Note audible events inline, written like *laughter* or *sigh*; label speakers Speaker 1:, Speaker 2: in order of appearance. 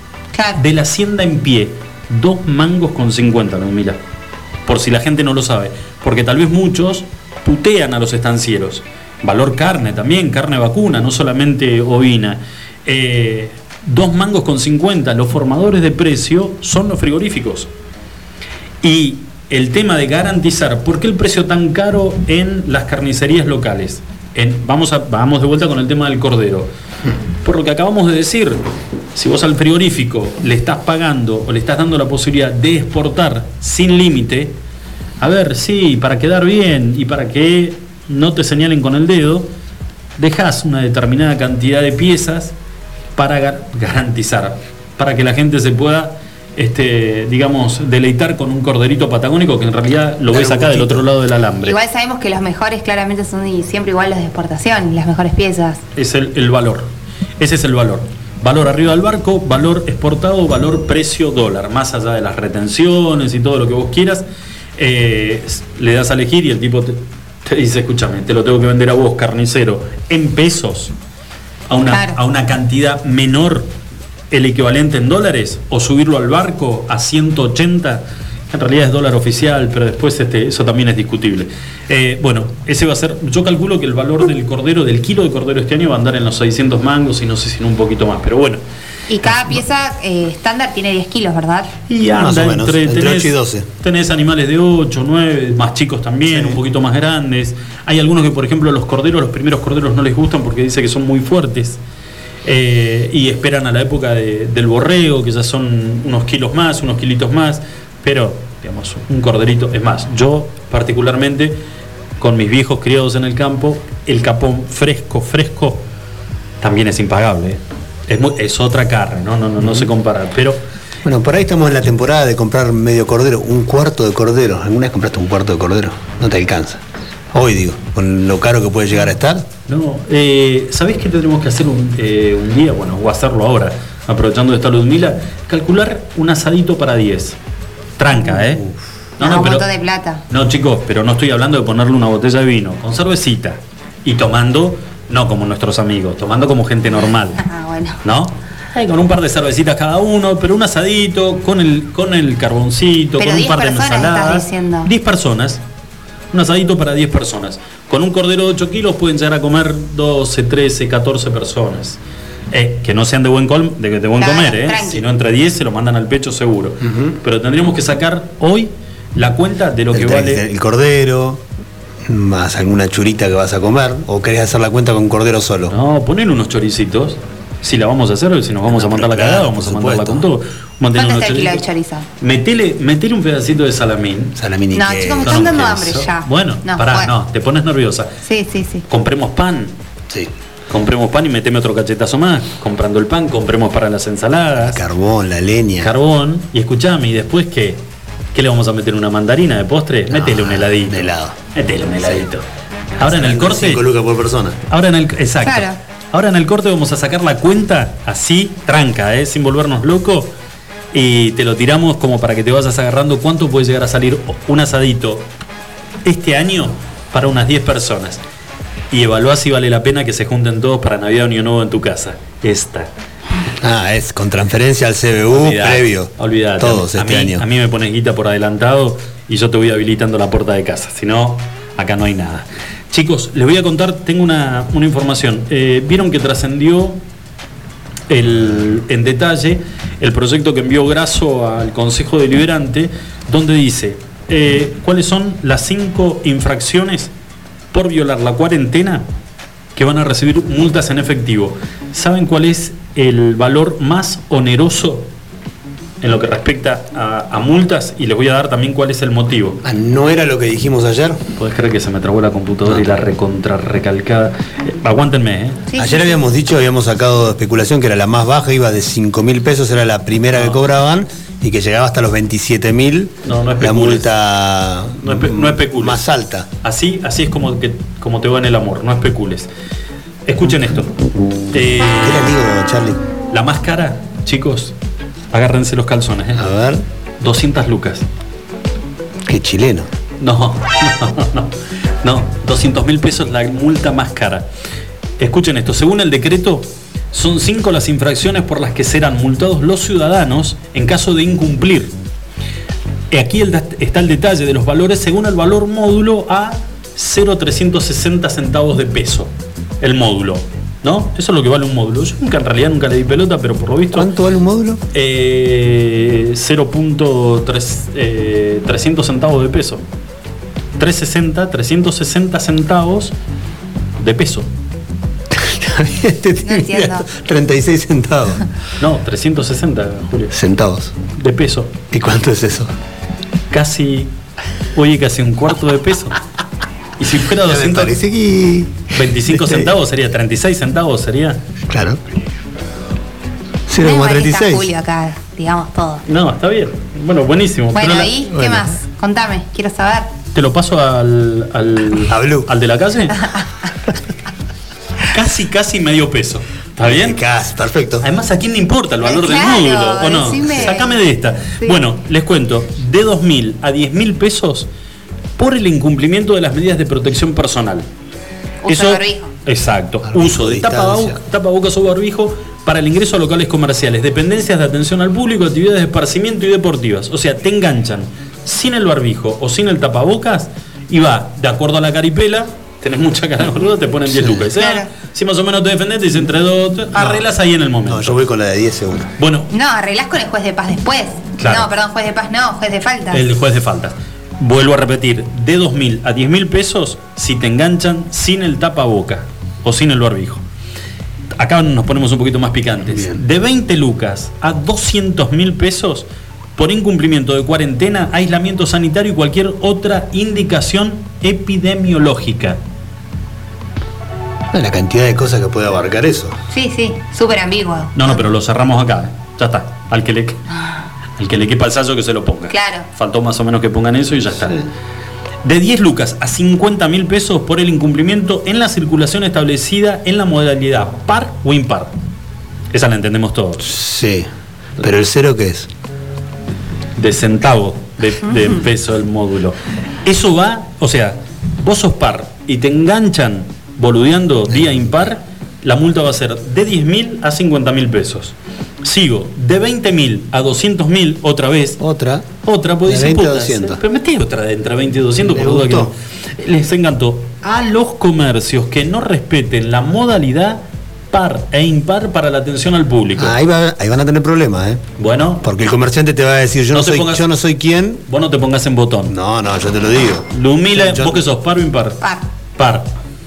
Speaker 1: Claro.
Speaker 2: de la hacienda en pie. Dos mangos con 50, Ludmila. Por si la gente no lo sabe. Porque tal vez muchos putean a los estancieros. Valor carne también, carne vacuna, no solamente ovina. Eh, dos mangos con 50. Los formadores de precio son los frigoríficos. Y el tema de garantizar, ¿por qué el precio tan caro en las carnicerías locales? Vamos, vamos de vuelta con el tema del cordero. Por lo que acabamos de decir, si vos al frigorífico le estás pagando o le estás dando la posibilidad de exportar sin límite, a ver, sí, para quedar bien y para que no te señalen con el dedo, dejas una determinada cantidad de piezas para gar- garantizar, para que la gente se pueda, este, digamos, deleitar con un corderito patagónico que en realidad lo ves acá del otro lado del alambre.
Speaker 1: Igual sabemos que los mejores claramente son y siempre igual los de exportación, las mejores piezas.
Speaker 2: Es el, el valor. Ese es el valor. Valor arriba del barco, valor exportado, valor precio dólar, más allá de las retenciones y todo lo que vos quieras, eh, le das a elegir y el tipo te, te dice, escúchame, te lo tengo que vender a vos, carnicero, en pesos, a una,
Speaker 1: Claro.
Speaker 2: a una cantidad menor el equivalente en dólares, o subirlo al barco a 180, en realidad es dólar oficial, pero después este, eso también es discutible. Eh, bueno, ese va a ser, yo calculo que el valor del cordero, del kilo de cordero este año va a andar en los 600 mangos y no sé si en un poquito más, pero bueno.
Speaker 1: Y cada pieza eh, estándar tiene 10 kilos, ¿verdad?
Speaker 2: Y
Speaker 3: Más
Speaker 2: anda
Speaker 3: o menos,
Speaker 2: entre,
Speaker 3: entre
Speaker 2: tenés,
Speaker 3: 8 y 12.
Speaker 2: tenés animales de 8, 9, más chicos también,
Speaker 3: Sí.
Speaker 2: un poquito más grandes. Hay algunos que, por ejemplo, los corderos, los primeros corderos no les gustan porque dice que son muy fuertes. eh, y esperan a la época de- del borrego, que ya son unos kilos más, unos kilitos más. Pero, digamos, un corderito. Es más, yo particularmente, con mis viejos criados en el campo, el capón fresco, fresco, también es impagable. ¿eh? Es, muy- es otra carne, ¿no? No, no, no se compara. Pero
Speaker 3: Bueno, por ahí estamos en la temporada de comprar medio cordero, un cuarto de cordero. ¿Alguna vez compraste un cuarto de cordero? No te alcanza. Hoy digo, con lo caro que puede llegar a estar.
Speaker 2: No, eh, ¿sabés qué tendremos que hacer un, eh, un día? Bueno, o hacerlo ahora, aprovechando esta Ludmila, calcular un asadito para 10. Tranca, ¿eh?
Speaker 1: No, un montón de plata.
Speaker 2: No, chicos, pero no estoy hablando de ponerle una botella de vino, con cervecita. Y tomando, no como nuestros amigos, tomando como gente normal. *laughs*
Speaker 1: Ah, bueno.
Speaker 2: ¿No? Eh, con un par de cervecitas cada uno, pero un asadito, con el, con el carboncito,
Speaker 1: Pero
Speaker 2: con un
Speaker 1: 10
Speaker 2: par de ensaladas.
Speaker 1: diciendo.
Speaker 2: 10 personas. Un asadito para 10 personas. Con un cordero de 8 kilos pueden llegar a comer 12, 13, 14 personas. Eh, que no sean de buen, col- de, de buen
Speaker 1: Claro,
Speaker 2: comer, ¿eh?
Speaker 1: tranqui.
Speaker 2: Si no entre 10 se lo mandan al pecho seguro. Pero tendríamos que sacar hoy la cuenta de lo que vale.
Speaker 3: el cordero, más alguna churita que vas a comer. ¿O querés hacer la cuenta con cordero solo?
Speaker 2: No, ponen unos choricitos. Si la vamos a hacer, si nos vamos
Speaker 3: No,
Speaker 2: a mandar la cagada, vamos a mandarla con todo.
Speaker 1: ¿Cuánto
Speaker 2: unos
Speaker 1: está el kilo de
Speaker 2: choricitos.
Speaker 1: chorizo?
Speaker 2: Metele, metele un pedacito de salamín.
Speaker 3: Salamín y
Speaker 1: No, chicos, me están dando hambre ya.
Speaker 2: Bueno,
Speaker 1: No,
Speaker 2: pará,
Speaker 1: bueno.
Speaker 2: no, te pones nerviosa.
Speaker 1: Sí, sí, sí.
Speaker 2: Compremos pan,
Speaker 3: Sí.
Speaker 2: Compremos pan y meteme otro cachetazo más. Comprando el pan, compremos para las ensaladas,
Speaker 3: Carbón, la leña.
Speaker 2: carbón. Y escuchame, ¿y después qué? ¿Qué le vamos a meter? ¿Una mandarina de postre?
Speaker 3: No,
Speaker 2: Métele un heladito.
Speaker 3: un helado.
Speaker 2: Métele un heladito. Ahora en el corte.
Speaker 3: 5 lucas por persona.
Speaker 2: Ahora en el exacto.
Speaker 1: Claro.
Speaker 2: Ahora en el corte vamos a sacar la cuenta así, tranca, ¿eh? sin volvernos locos. Y te lo tiramos como para que te vayas agarrando cuánto puede llegar a salir un asadito este año para unas 10 personas. Y evaluá si vale la pena que se junten todos para Navidad o Año Nuevo en tu casa. Esta.
Speaker 3: Ah, es con transferencia al CBU
Speaker 2: Olvidate,
Speaker 3: previo.
Speaker 2: olvidate.
Speaker 3: Todos
Speaker 2: a
Speaker 3: este
Speaker 2: mí,
Speaker 3: año.
Speaker 2: A mí me pones guita por adelantado y yo te voy habilitando la puerta de casa. Si no, acá no hay nada. Chicos, les voy a contar, tengo una, una información. Eh, Vieron que trascendió el- en detalle el proyecto que envió Graso al Consejo Deliberante, donde dice eh, cuáles son las cinco infracciones por violar la cuarentena que van a recibir multas en efectivo. ¿Saben cuál es el valor más oneroso en lo que respecta a, a multas? Y les voy a dar también cuál es el motivo.
Speaker 3: Ah, ¿No era lo que dijimos ayer?
Speaker 2: Podés creer que se me trabó la computadora y la recontra recalcada. Eh, aguántenme, ¿eh?
Speaker 1: Sí,
Speaker 3: Ayer
Speaker 1: sí,
Speaker 3: habíamos dicho, habíamos sacado de especulación que era la más baja, iba de 5 mil pesos, era la primera que
Speaker 2: No.
Speaker 3: cobraban, y que llegaba hasta los 27 mil,
Speaker 2: No, no
Speaker 3: la multa
Speaker 2: No, no
Speaker 3: más alta.
Speaker 2: Así, así es como, que, como te va en el amor, no especules. Escuchen esto. Eh,
Speaker 3: ¿Qué lío, Charlie?
Speaker 2: la más cara, chicos, agárrense los calzones, ¿eh?
Speaker 3: A ver,
Speaker 2: 200 lucas.
Speaker 3: qué chileno.
Speaker 2: No, *laughs* no, no. No, 200 mil pesos la multa más cara. Escuchen esto, según el decreto, son cinco las infracciones por las que serán multados los ciudadanos en caso de incumplir. Aquí está el detalle de los valores según el valor módulo a 0,360 centavos de peso. El módulo, ¿no? Eso es lo que vale un módulo. Yo nunca, en realidad, nunca le di pelota, pero por lo visto.
Speaker 3: ¿Cuánto vale un módulo?
Speaker 2: Eh, 0.300 eh, 300 centavos de peso. 360, 360 centavos de peso.
Speaker 3: Este
Speaker 1: entiendo. *laughs*
Speaker 3: 36 centavos.
Speaker 2: No, 360, Julio.
Speaker 3: Centavos.
Speaker 2: De peso.
Speaker 3: ¿Y cuánto es eso?
Speaker 2: Casi, oye, casi un cuarto de peso. Y si fuera
Speaker 3: Ya me parece que...
Speaker 2: 225 centavos sería 36 centavos, sería.
Speaker 3: Claro.
Speaker 1: No es marista
Speaker 3: 0,36.
Speaker 1: Julio acá, digamos todo.
Speaker 2: No, está bien. Bueno, buenísimo.
Speaker 1: Bueno,
Speaker 2: Pero la-
Speaker 1: ¿y qué
Speaker 3: bueno.
Speaker 1: más? Contame, quiero saber.
Speaker 2: Te lo paso al, al, *laughs*
Speaker 3: A Blue.
Speaker 2: al de la calle. *laughs* casi, casi medio peso. ¿Está bien?
Speaker 3: Eficaz, perfecto.
Speaker 2: Además, ¿a quién le importa el valor
Speaker 1: Claro,
Speaker 2: del módulo? ¿O no?
Speaker 1: decime.
Speaker 2: Sácame de esta.
Speaker 1: Sí.
Speaker 2: Bueno, les cuento, de 2.000 a 10.000 pesos por el incumplimiento de las medidas de protección personal.
Speaker 1: Uso de barbijo.
Speaker 2: Exacto.
Speaker 3: Barbijo,
Speaker 2: Uso de
Speaker 3: distancia.
Speaker 2: tapabocas, tapabocas o barbijo para el ingreso a locales comerciales, dependencias de atención al público, actividades de esparcimiento y deportivas. O sea, te enganchan sin el barbijo o sin el tapabocas y va, de acuerdo a la caripela, tenés mucha cara de *laughs* boludo, te ponen 10
Speaker 3: Sí.
Speaker 2: lucas. ¿eh?
Speaker 1: Claro.
Speaker 2: Si más o menos te defendés, te dicen entre dos, arreglas ahí en el momento.
Speaker 3: No, yo voy con la de 10 seguro.
Speaker 2: Bueno,
Speaker 1: No, arreglás con el juez de paz después.
Speaker 2: Claro.
Speaker 1: No, perdón, juez de paz no, juez de faltas.
Speaker 2: el juez de faltas. Vuelvo a repetir, de 2.000 a 10.000 pesos si te enganchan sin el tapaboca o sin el barbijo. Acá nos ponemos un poquito más picantes.
Speaker 3: Bien.
Speaker 2: De 20 lucas a 200.000 pesos por incumplimiento de cuarentena, aislamiento sanitario y cualquier otra indicación epidemiológica.
Speaker 3: La cantidad de cosas que puede abarcar eso.
Speaker 1: Sí, sí, súper ambiguo.
Speaker 2: No, no, pero lo cerramos acá. ¿eh? Ya está. Al que le, al que le quepa el sallo que se lo ponga.
Speaker 1: Claro.
Speaker 2: Faltó más o menos que pongan eso y ya está. De 10 lucas a 50 mil pesos por el incumplimiento en la circulación establecida en la modalidad par o impar. Esa la entendemos todos.
Speaker 3: Sí. Pero el cero, ¿qué es?
Speaker 2: De centavo de, de peso el módulo. Eso va, o sea, vos sos par y te enganchan boludeando día impar, la multa va a ser de 10 mil a 50 mil pesos. Sigo, de 20 mil a 200 mil otra vez.
Speaker 3: Otra.
Speaker 2: Otra, pues dicen
Speaker 3: 20 a
Speaker 2: puta,
Speaker 3: 200.
Speaker 2: Pero metí otra de entre 20 y 200
Speaker 3: ¿Le
Speaker 2: por duda que no. Les encantó. A los comercios que no respeten la modalidad par e impar para la atención al público.
Speaker 3: Ah, ahí, va- ahí van a tener problemas, ¿eh?
Speaker 2: Bueno,
Speaker 3: Porque el comerciante te va a decir, yo
Speaker 2: No
Speaker 3: soy,
Speaker 2: pongas-
Speaker 3: yo no soy quién.
Speaker 2: vos no te pongas en botón.
Speaker 3: No, no, yo te lo digo.
Speaker 2: Lumila,
Speaker 3: Yo-
Speaker 2: vos que sos par o impar.
Speaker 1: Par.
Speaker 2: Par.